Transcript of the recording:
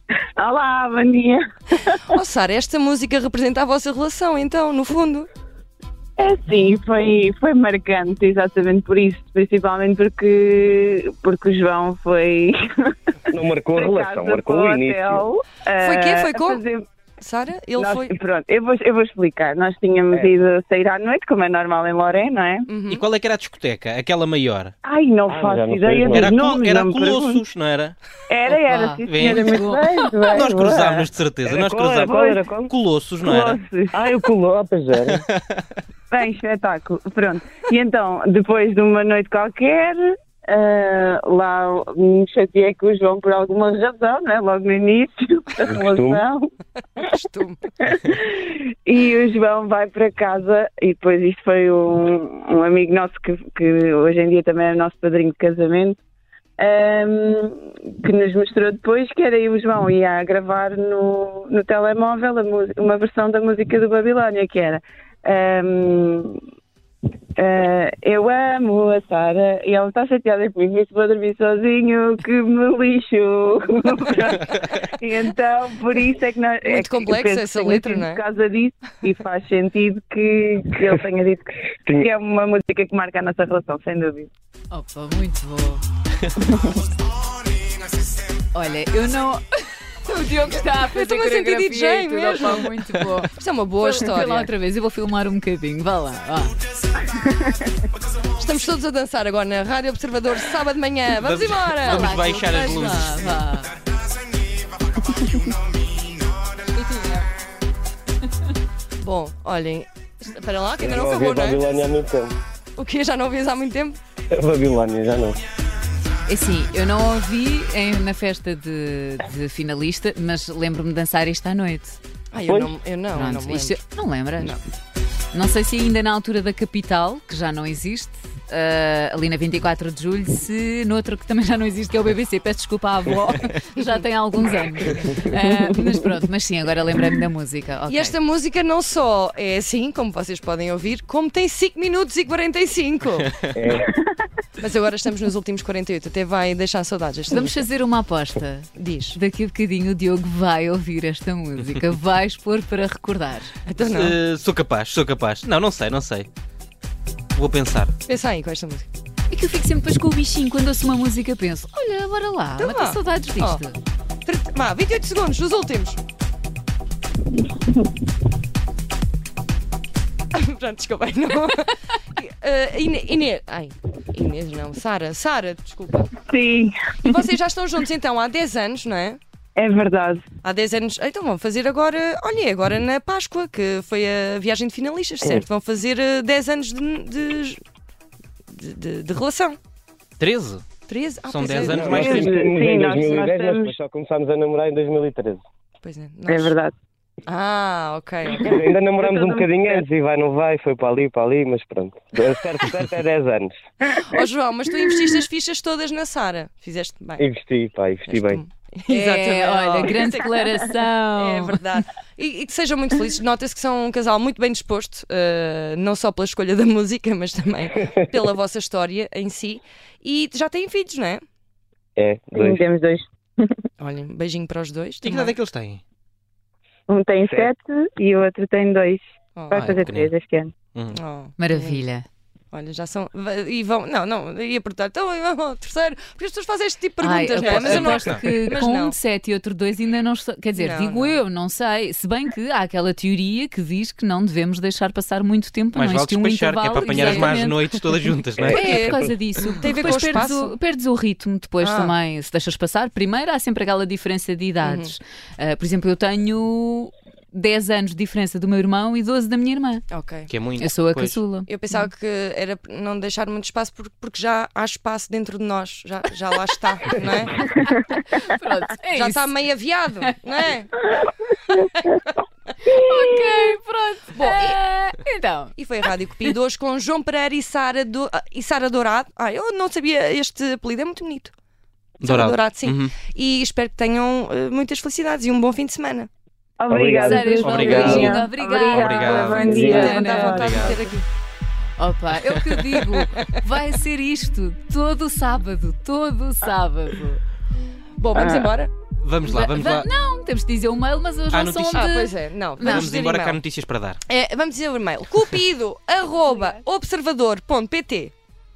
Olá, bom dia. Oh, Sara, esta música representa a vossa relação, então, no fundo. É sim, foi, foi marcante exatamente por isso, principalmente porque, porque o João foi Não marcou a para relação, casa marcou para o início. hotel, Foi quê? ah, Foi a como? fazer- Sara, ele nós- foi. Pronto, eu vou, eu vou explicar. Nós tínhamos É. ido sair à noite, como é normal em Loré, não é? Hum. E qual é que era a discoteca? Aquela maior? Ai, não Ah, já faço não sei ideia os dos Era, a Col- nomes, era a não me pergunto. Colossos, não era? Era, era, Opa. sim, Vem. senhora, muito Muito bem, bem, Nós boa. cruzámos, de certeza. Era Nós qual, era cruzámos. qual, era qual? Colossos, não era? Colossos. Ah, eu colou, ah, pois era. Bem, espetáculo. Pronto. E então, depois de uma noite qualquer, ah, ah, lá me chateei com o João por alguma razão, né? logo no início da relação. Costume. E o João vai para casa e depois isto foi um, um amigo nosso que, que hoje em dia também é nosso padrinho de casamento ahm, que nos mostrou depois que era aí o João ia a gravar no, no telemóvel a mu- uma versão da música do Babilónia que era ahm, ah, eu amo a Sara e ela está chateada comigo, disse vou dormir sozinho, que me lixo. e então, por isso é que nós. é Muito que complexa eu penso essa que tenha letra, sido não é? Por causa disso, e faz sentido que, que ele tenha dito que, Tinha- que é uma música que marca a nossa relação, sem dúvida. Opa, muito bom. Olha, eu não. O Diogo está Tá a fazer estou-me a sentir coreografia DJ e tudo, mesmo. opa, muito bom. Isto é uma boa Foi- Foi lá história. outra vez, eu vou filmar um bocadinho, vá lá. ó. Estamos todos a dançar agora na Rádio Observador, sábado de manhã. Vamos embora! Vá lá, baixar as Diogo, luzes. Vá, vá. Bom, olhem, para lá que ainda não Não havia acabou, não é? Babilónia há muito tempo. O que já não ouvias há muito tempo? A Babilónia já não. É Assim, eu não a ouvi em- na festa de, de finalista, mas lembro-me de dançar isto à noite. Ai, eu Pois. não, eu não, eu não me isto- lembro. não lembras? Não. sei se ainda na altura da capital, que já não existe, ah, ali na 24 de julho, se noutro que também já não existe, que é o BBC, peço desculpa à avó, já tem alguns anos. Ah, mas pronto, mas sim, agora lembrei-me da música. é- ok. E esta música não só é assim, como vocês podem ouvir, como tem 5 minutos e 45. É. Mas agora estamos nos últimos 48, até vai deixar saudades. Esta Vamos fazer uma aposta. música. Diz. Daqui a bocadinho o Diogo vai ouvir esta música, vai expor para recordar. Então não. Eh, sou capaz, sou capaz. Não, não sei, não sei. Vou pensar. Pensa aí com esta música. É que eu fico sempre depois com o bichinho quando ouço uma música penso: olha, bora lá, Então matei vá. Oh. saudades disto. Tre- Vá, 28 segundos, os últimos. Pronto, desculpa, não. Eh, Ine- Inês. Ai, Inês não. Sara, Sara, desculpa. Sim, E vocês já estão juntos então há 10 anos, não é? é verdade. Há 10 anos. Então vão fazer agora, olha, agora na Páscoa, que foi a viagem de finalistas, certo? Vão fazer eh, 10 anos de, de, de- de- de relação. 13? 13? Ah, São pois 10 é, anos não, mais nós tempo. conhecemos Sim, em nós- nós 2010, mas temos- depois só começámos a namorar em 2013. Pois é, nós- É verdade. Ah, ok. ok. Ainda namorámos um Então não bocadinho antes e vai, não vai, foi para ali, para ali, mas pronto. Certo, certo é 10 anos. Ó Oh, João, mas tu investiste as fichas todas na Sara. Fizeste bem. Investi, pá, investi És tu. bem. É, olha, grande É declaração. verdade. E, e que sejam muito felizes. Nota-se que são um casal muito bem disposto, eh, não só pela escolha da música, mas também pela vossa história em si. E já têm filhos, não é? É, Sim, dois. temos dois. Olhem, beijinho para os dois. E que também. idade é que eles têm? Um tem Certo. sete e o outro tem dois. Oh, Vai Ah, é fazer pequenino. três este ano. Hum. oh, Maravilha. Olha, já são. va- E vão. Não, não, ia perguntar. Então, e vão ao terceiro. Porque as pessoas fazem este tipo de perguntas, Ai, não é? Mas eu não. aposto que Mas com não. um de 7 e outro de 2 ainda não estou. Quer dizer, Não, digo não. eu, não sei. Se bem que há aquela teoria que diz que não devemos deixar passar muito tempo para Mais não vale existir um despachar, que é intervalo. para apanhar as más Exatamente. noites todas juntas, não é? É, por causa disso. Tem a ver com depois o perdes, espaço? o, perdes o ritmo depois Ah. também, se deixas passar. Primeiro há sempre aquela diferença de idades. Uhum. Ah, por exemplo, eu tenho 10 anos de diferença do meu irmão e 12 da minha irmã. Ok. Que é muito. Eu sou a pois. caçula. Eu pensava que era não deixar muito espaço porque, porque já há espaço dentro de nós, já, já lá está, não é? Pronto, é já tá isso. está meio aviado, não é? Ok, pronto. Bom, e- Ah, então. E foi a Rádio Cupido hoje com João Pereira e Sara, do... ah, e Sara Dourado. Ah, eu não sabia, este apelido é muito bonito. Sara Dourado. Dourado, sim. Uhum. E espero que tenham eh, mutas felicidades e um bom fim de semana. Obrigada. Sérias, Deus, Obrigado. beijinho. Obrigado. Bom Obrigado. dia. Não dá vontade de ter aqui. Opa, é o que eu digo. Vai ser isto todo sábado, todo sábado. Bom, Ah. vamos embora? Vamos lá, Va- vamos va- lá. Não, temos de dizer o mail, mas hoje Ah, não não são disse. onde. Ah, pois é, não. Vamos Vamos dizer embora que há e-mail. notícias para dar. É, vamos dizer o e-mail. Cupido, arroba, observador.pt.